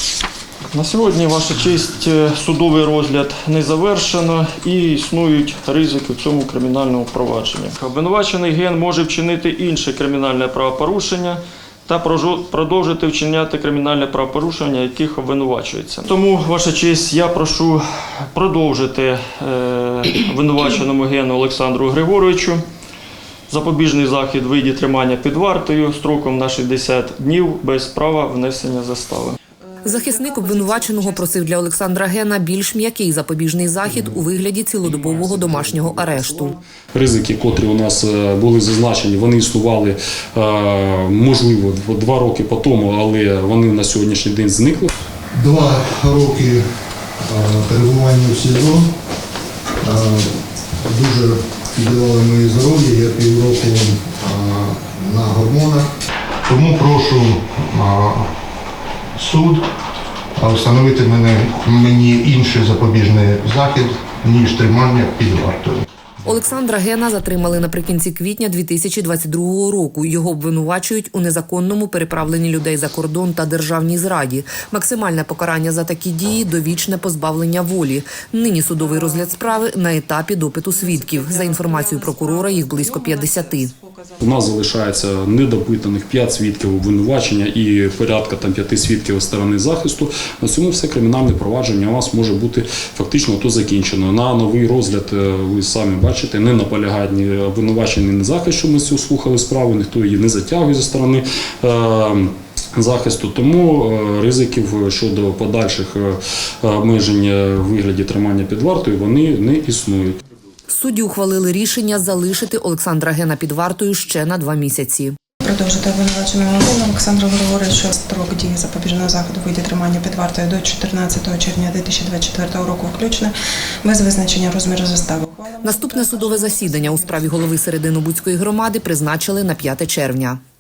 На сьогодні, ваша честь, е, судовий розгляд не завершено і існують ризики в цьому кримінальному провадженні. Обвинувачений ген може вчинити інше кримінальне правопорушення та продовжити вчиняти кримінальне правопорушення, яких обвинувачується. Тому, ваша честь, я прошу продовжити винуваченому обвинуваченому гену Олександру Григоровичу запобіжний захід виді тримання під вартою строком на 60 днів без права внесення застави. Захисник обвинуваченого просив для Олександра Гена більш м'який запобіжний захід у вигляді цілодобового домашнього арешту. Ризики, котрі у нас е, були зазначені, вони існували е, можливо два роки по тому, але вони на сьогоднішній день зникли. Два роки е, перебування в СІЗО дуже підривали моє здоров'я, я півроку на гормонах. Тому прошу суд е, встановити мене, мені інший запобіжний захід, ніж тримання під вартою. Олександра Гена затримали наприкінці квітня 2022 року. Його обвинувачують у незаконному переправленні людей за кордон та державній зраді. Максимальне покарання за такі дії довічне позбавлення волі. Нині судовий розгляд справи на етапі допиту свідків. За інформацією прокурора, їх близько 50. У нас залишається недопитаних 5 свідків обвинувачення і порядка там 5 свідків сторони захисту. На цьому все кримінальне провадження у вас може бути фактично то закінчено. На новий розгляд е, ви самі бачите, не наполягають ні обвинувачений, ні захист, що ми цю слухали справу, ніхто її не затягує зі сторони. е, Захисту тому е, ризиків щодо подальших обмежень вигляді тримання під вартою вони не існують. Судді ухвалили рішення залишити Олександра Гена під вартою ще на два місяці. Продовжити обвинуваченому Антону Олександру Григоровичу строк дії запобіжного заходу виді тримання під вартою до 14 червня 2024 року включно без визначення розміру застави. Наступне судове засідання у справі голови Серединобудської громади призначили на 5 червня.